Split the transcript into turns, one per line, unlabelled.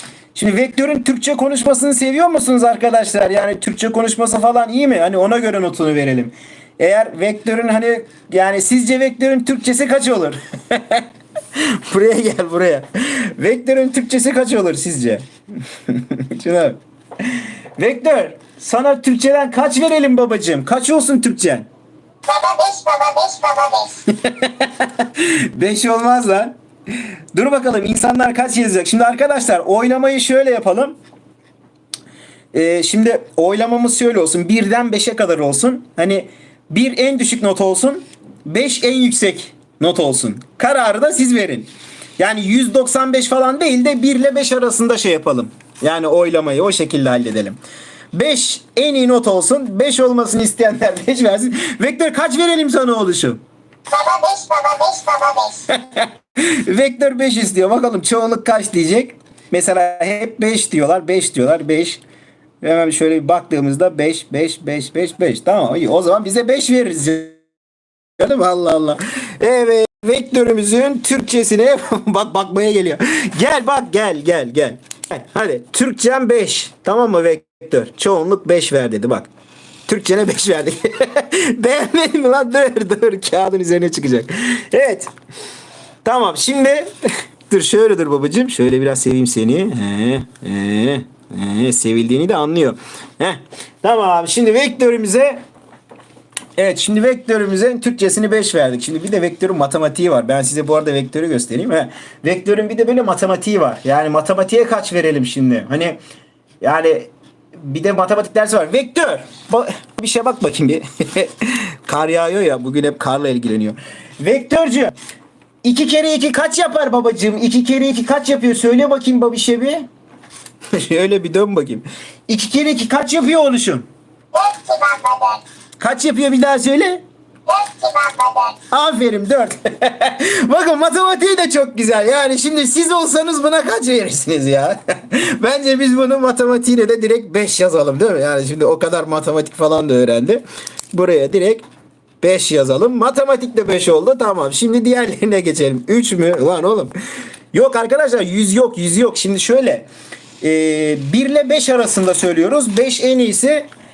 Şimdi vektörün Türkçe konuşmasını seviyor musunuz arkadaşlar? Yani Türkçe konuşması falan iyi mi? Hani ona göre notunu verelim. Eğer vektörün hani yani sizce vektörün Türkçesi kaç olur? buraya gel buraya. Vektörün Türkçesi kaç olur sizce? Şuna. Vektör sana Türkçeden kaç verelim babacığım? Kaç olsun Türkçen?
Baba 5 baba 5 baba 5.
5 olmaz lan. Dur bakalım insanlar kaç yazacak. Şimdi arkadaşlar oylamayı şöyle yapalım. Ee, şimdi oylamamız şöyle olsun. Birden 5'e kadar olsun. Hani bir en düşük not olsun. 5 en yüksek not olsun. Kararı da siz verin. Yani 195 falan değil de 1 ile 5 arasında şey yapalım. Yani oylamayı o şekilde halledelim. 5 en iyi not olsun. 5 olmasını isteyenler 5 versin. Vektör kaç verelim sana oluşum?
Baba 5 baba 5 baba 5.
Vektör 5 istiyor. Bakalım çoğunluk kaç diyecek? Mesela hep 5 diyorlar. 5 diyorlar. 5. Hemen şöyle bir baktığımızda 5, 5, 5, 5, 5. Tamam iyi. O zaman bize 5 veririz. Mi? Allah Allah. Evet. Vektörümüzün Türkçesine bak bakmaya geliyor. Gel bak gel gel gel. Hadi Türkçem 5. Tamam mı vektör? Çoğunluk 5 ver dedi bak. Türkçene 5 verdik. Beğenmedin mi lan? Dur dur kağıdın üzerine çıkacak. Evet. Tamam şimdi dur şöyle dur babacığım. Şöyle biraz seveyim seni. He, he, he, sevildiğini de anlıyor. Heh. Tamam şimdi vektörümüze Evet şimdi vektörümüzün Türkçesini 5 verdik. Şimdi bir de vektörün matematiği var. Ben size bu arada vektörü göstereyim. He. Vektörün bir de böyle matematiği var. Yani matematiğe kaç verelim şimdi? Hani yani bir de matematik dersi var. Vektör. Bir şey bak bakayım bir. Kar yağıyor ya. Bugün hep karla ilgileniyor. Vektörcü. 2 kere 2 kaç yapar babacığım? 2 kere 2 kaç yapıyor? Söyle bakayım babişe bir. Şöyle bir dön bakayım. 2 kere 2 kaç yapıyor oluşum?
Dört ki baba dört.
Kaç yapıyor bir daha söyle. Aferin 4. Bakın matematiği de çok güzel. Yani şimdi siz olsanız buna kaç verirsiniz ya? Bence biz bunu matematiğine de direkt 5 yazalım değil mi? Yani şimdi o kadar matematik falan da öğrendi. Buraya direkt 5 yazalım. Matematik de 5 oldu. Tamam. Şimdi diğerlerine geçelim. 3 mü? Lan oğlum. Yok arkadaşlar 100 yok 100 yok. Şimdi şöyle. E, 1 ile 5 arasında söylüyoruz. 5 en iyisi